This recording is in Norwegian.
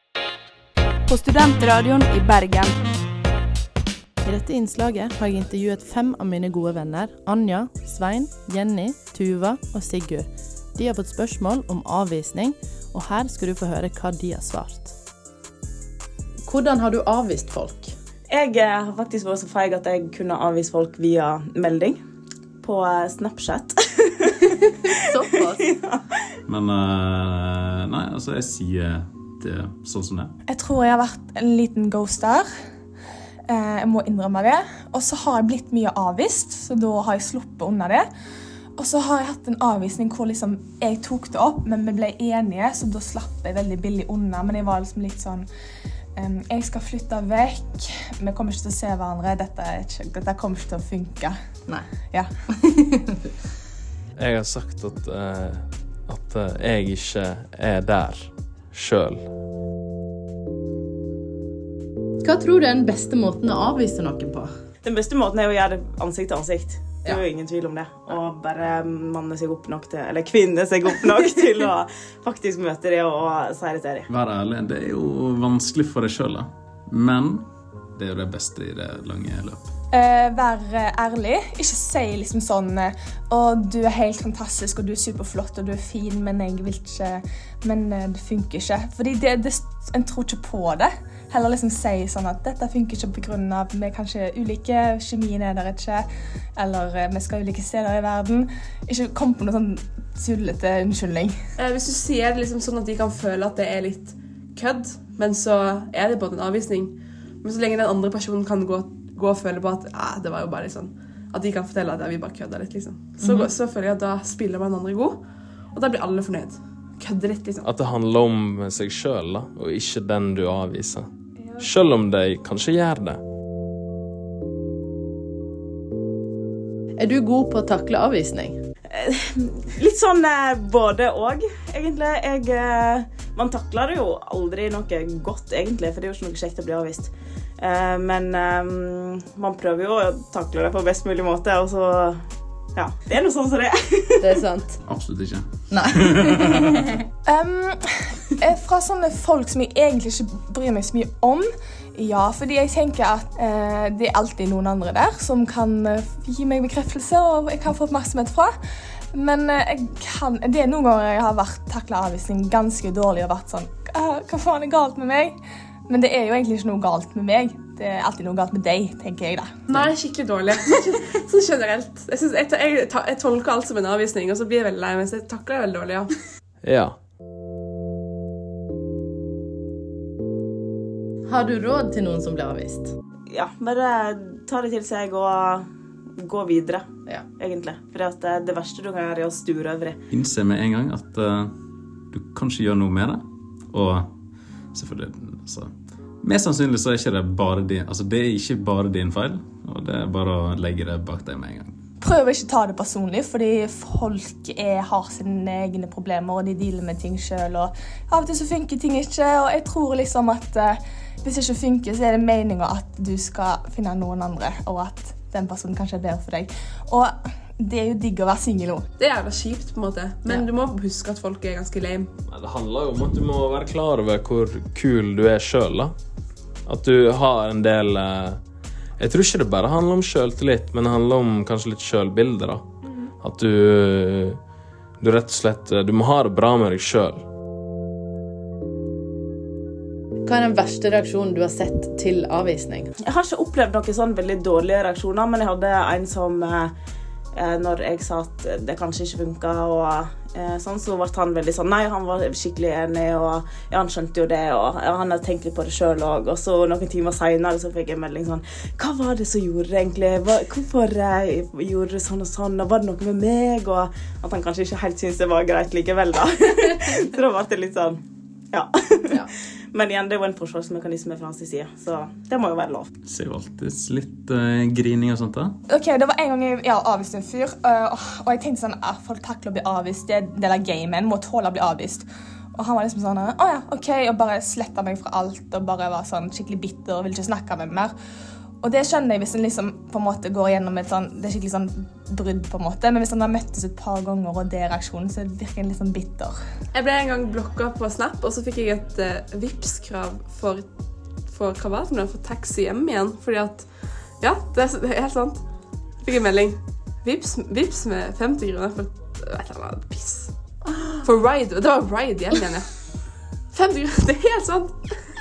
På studentradioen i Bergen. I dette innslaget har jeg intervjuet fem av mine gode venner. Anja, Svein, Jenny, Tuva og Sigurd. De har fått spørsmål om avvisning, og her skal du få høre hva de har svart. Hvordan har du avvist folk? Jeg eh, har faktisk vært så feig at jeg kunne avvise folk via melding på eh, Snapchat. Såpass. Men eh, nei, altså, jeg sier det sånn som det er. Jeg tror jeg har vært en liten ghoster. Eh, Jeg må innrømme det. Og så har jeg blitt mye avvist, så da har jeg sluppet unna det. Og så har jeg hatt en avvisning hvor liksom jeg tok det opp, men vi ble enige, så da slapp jeg veldig billig unna. Men jeg var liksom litt sånn ehm, Jeg skal flytte vekk. Vi kommer ikke til å se hverandre. Dette, er ikke, dette kommer ikke til å funke. Nei. Ja. Jeg har sagt at, eh, at eh, jeg ikke er der sjøl. Hva tror du er den beste måten å avvise noen på? Den beste måten er jo å gjøre det ansikt til ansikt. Det er Ja. jo ingen tvil om det. Og bare manne seg opp nok til, eller kvinne seg opp nok til å faktisk møte det og si det til dem. Vær ærlig, det er jo vanskelig for deg sjøl, da. Men det er jo det beste i det lange løp. Eh, være ærlig. Ikke si liksom sånn Å, du er helt fantastisk, og du er superflott, og du er fin, men jeg vil ikke Men eh, det funker ikke. Fordi det, det, en tror ikke på det. Heller liksom si sånn at dette funker ikke på grunn av vi er kanskje ulike, kjemien er der ikke, eller eh, vi skal ulike steder i verden. Ikke kom på noe sånn tullete unnskyldning. Eh, Hvis du sier det liksom sånn at de kan føle at det er litt kødd, men så er det bare en avvisning. Men så lenge den andre personen kan gå, gå og føle på at «Ah, det var jo bare litt sånn At de kan fortelle at «Ja, vi bare kødda litt, liksom. Så, så føler jeg at da spiller man andre god, og da blir alle fornøyd. kødder litt, liksom. At det handler om seg sjøl, da, og ikke den du avviser. Sjøl om de kanskje gjør det. Er du god på å takle avvisning? Litt sånn eh, både og, egentlig. Jeg, eh, man takler det jo aldri noe godt, egentlig, for det er jo ikke noe kjekt å bli avvist. Eh, men eh, man prøver jo å takle det på best mulig måte, og så Ja. Det er nå sånn som det er. Det er sant. Absolutt ikke. Um, eh, fra sånne folk som jeg egentlig ikke bryr meg så mye om. Ja, fordi jeg tenker at eh, det er alltid noen andre der som kan eh, gi meg bekreftelse og jeg kan få oppmerksomhet fra. Men eh, jeg kan, det er noen ganger jeg har vært takla avvisning ganske dårlig og vært sånn «Ah, Hva faen er galt med meg? Men det er jo egentlig ikke noe galt med meg. Det er alltid noe galt med deg, tenker jeg da. Nei, skikkelig dårlig. Sånn generelt. Jeg, synes, jeg, jeg, ta- jeg tolker alt som en avvisning, og så blir jeg veldig lei meg. Så jeg takler det veldig dårlig, ja. Ja. Har du råd til noen som blir avvist? Ja, bare ta det til seg og gå videre, egentlig. For det verste du kan gjøre, er å sture over det. Innse med en gang at eh, du kan ikke gjøre noe med det. Og selvfølgelig altså, Mest sannsynlig så er ikke det bare din Altså det er ikke bare din feil, og det er bare å legge det bak deg med en gang. Prøv å ikke ta det personlig, fordi folk er, har sine egne problemer, og de dealer med ting sjøl. Av og til så funker ting ikke, og jeg tror liksom at eh, hvis det ikke funker, så er det meninga at du skal finne noen andre, og at den personen kanskje er bedre for deg. Og det er jo digg å være singel òg. Det er jævla kjipt, på en måte. Men du må huske at folk er ganske lame. Nei, Det handler jo om at du må være klar over hvor kul du er sjøl, da. At du har en del eh, Jeg tror ikke det bare handler om sjøltillit, men det handler om kanskje litt sjølbilde, da. Mm. At du Du rett og slett eh, Du må ha det bra med deg sjøl. Hva er den verste reaksjonen du har sett til avvisning? Jeg har ikke opplevd noen sånn veldig dårlige reaksjoner, men jeg hadde en som eh, eh, Når jeg sa at det kanskje ikke funka, og eh, sånn, så ble han veldig sånn Nei, han var skikkelig enig, og ja, han skjønte jo det, og ja, han hadde tenkt litt på det sjøl òg. Og så noen timer seinere så fikk jeg en melding sånn Hva var det som gjorde det, egentlig? Hva, hvorfor eh, gjorde du sånn og sånn? Og var det noe med meg? Og at han kanskje ikke helt syntes det var greit likevel, da. så da ble det litt sånn Ja. Men igjen, det er jo en forsvarsmekanisme fra hans side, så det må jo være lov. Det er jo alltid litt eh, grining og sånt, da. Ok, Det var en gang jeg ja, avviste en fyr. øh, og jeg tenkte sånn ah, Folk takler å bli avvist. Det er en del av gamet. Må tåle å bli avvist. Og han var liksom sånn Å ja, OK. Og bare sletta meg fra alt og bare var sånn skikkelig bitter og ville ikke snakke med meg mer. Og det skjønner jeg hvis en liksom på en måte går gjennom et sånn Det er skikkelig sånn brudd, på en måte. Men hvis han har møttes et par ganger, og det er reaksjonen, så virker en litt sånn bitter. Jeg ble en gang blokka på Snap, og så fikk jeg et uh, Vipps-krav for, for hva var det for noe? For taxi hjem igjen. Fordi at Ja, det er, s- det er helt sant. Fikk en melding. Vips, Vipps med 50 kroner for et eller annet piss. For ride. Det var ride hjem igjen, ja. 50 kroner. Det er helt sant.